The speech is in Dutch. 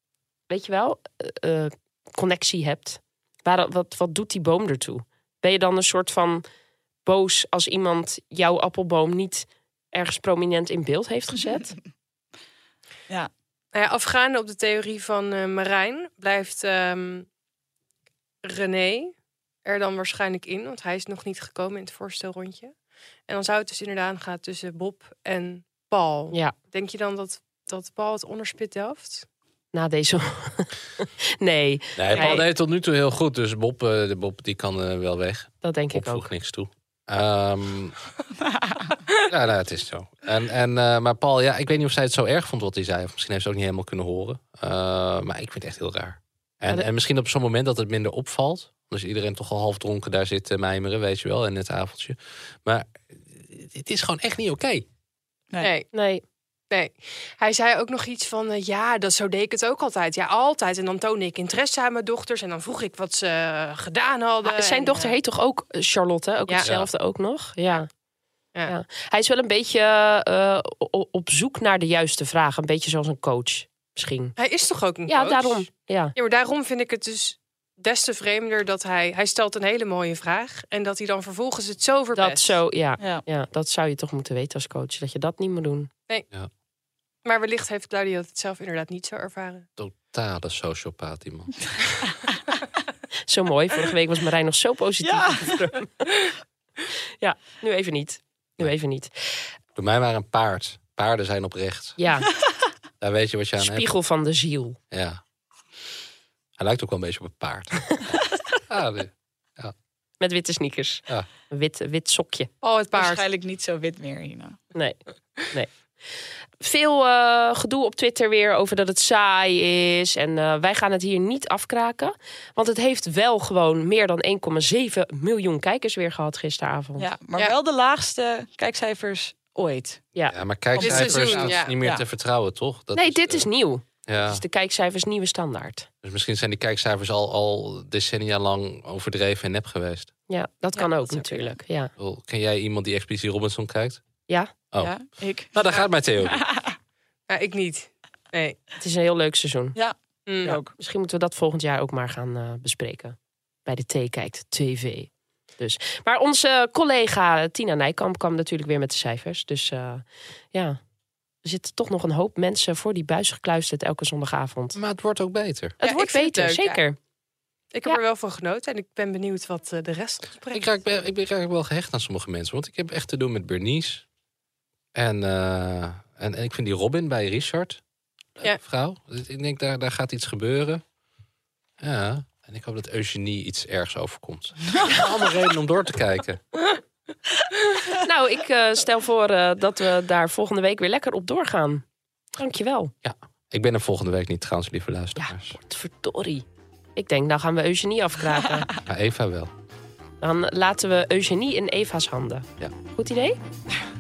weet je wel, eh, eh, connectie hebt. Waar, wat, wat doet die boom ertoe? Ben je dan een soort van boos als iemand jouw appelboom niet ergens prominent in beeld heeft gezet? Ja. Nou ja, afgaande op de theorie van eh, Marijn blijft ehm, René er dan waarschijnlijk in, want hij is nog niet gekomen in het voorstelrondje. En dan zou het dus inderdaad gaan tussen Bob en Paul. Ja. Denk je dan dat, dat Paul het onderspit delft? Na deze. nee. Nee, Paul deed het tot nu toe heel goed. Dus Bob, eh, de Bob die kan eh, wel weg. Dat denk ik ook. voegt niks toe. Ehm, ja, nou, het is zo. En, en, eh, maar Paul, ja, ik weet niet of zij het zo erg vond wat hij zei. Of misschien heeft ze het ook niet helemaal kunnen horen. Eh, maar ik vind het echt heel raar. En, en misschien op zo'n moment dat het minder opvalt. Dus iedereen toch al half dronken daar zit te mijmeren, weet je wel, eh, in het avondje. Maar het is gewoon echt niet oké. Nee. Nee. Nee. Hij zei ook nog iets van, eh, ja, dat zo deed ik het ook altijd. Ja, altijd. En dan toonde ik interesse aan mijn dochters. En dan vroeg ik wat ze eh, gedaan hadden. Ah, zijn En, dochter eh, heet toch ook eh, Charlotte? Ook Ja. hetzelfde ook nog? Ja. Ja. Hij is wel een beetje eh, o- op zoek naar de juiste vragen. Een beetje zoals een coach, misschien. Hij is toch ook een Ja, coach? daarom. Ja. Ja, maar daarom vind ik het dus des te vreemder dat hij... Hij stelt een hele mooie vraag. En dat hij dan vervolgens het zo verpest. Dat zo, ja. Ja. Ja. Dat zou je toch moeten weten als coach. Dat je dat niet moet doen. Nee. Ja. Maar wellicht heeft Claudio het zelf inderdaad niet zo ervaren. Totale sociopaat, die man. Zo mooi. Vorige week was Marijn nog zo positief. Ja, ja nu even niet. Nu even niet. Door mij maar een paard. Paarden zijn oprecht. Ja, Daar weet je wat je aan hebt. spiegel van de ziel. Ja. Hij lijkt ook wel een beetje op een paard. ah, nee. Met witte sneakers. Ja. Een Wit, wit sokje. Oh, het paard. Waarschijnlijk niet zo wit meer, nou. Hina. Nee. nee. Veel eh, gedoe op Twitter weer over dat het saai is. En eh, wij gaan het hier niet afkraken. Want het heeft wel gewoon meer dan 1,7 miljoen kijkers weer gehad gisteravond. Ja, maar wel de laagste kijkcijfers ooit. Ja. Ja, maar kijkcijfers, Dit seizoen, dat ja. is niet meer Ja. te vertrouwen, toch? Dat nee, is, dit eh, is nieuw. Ja. Dit is Dus de kijkcijfers nieuwe standaard. Dus misschien zijn die kijkcijfers al, al decennia lang overdreven en nep geweest. Ja, dat kan ook natuurlijk. Ja. Ik bedoel, Ken jij iemand die XPC Robinson kijkt? Ja. Oh. Ja, ik. Nou, daar gaat mijn theorie. Ja, ik niet. Nee. Het is een heel leuk seizoen. Ja, Mm. Ja, Misschien moeten we dat volgend jaar ook maar gaan eh, bespreken. Bij de T kijkt TV. Dus. Maar onze collega Tina Nijkamp kwam natuurlijk weer met de cijfers. Dus eh, ja, er zitten toch nog een hoop mensen voor die buis gekluisterd elke zondagavond. Maar het wordt ook beter. Het Ja, wordt ik vind beter, het leuk, ja. zeker. Ik heb er wel van genoten. En ik ben benieuwd wat eh, de rest ons brengt. Ik raak, be- ik ben- ik raak wel gehecht aan sommige mensen. Want ik heb echt te doen met Bernice. En, eh, en, en ik vind die Robin bij Richard. Leuke Ja. vrouw. Dus Ik denk, daar, daar gaat iets gebeuren. Ja. En ik hoop dat Eugenie iets ergs overkomt. Allemaal reden om door te kijken. Nou, ik eh, stel voor eh, dat we daar volgende week weer lekker op doorgaan. Dankjewel. Ik ben er volgende week niet trouwens, lieve luisteraars. Verdorie. Ik denk, nou gaan we Eugenie afkraken. Maar Eva wel. Dan laten we Eugenie in Eva's handen. Ja. Goed idee?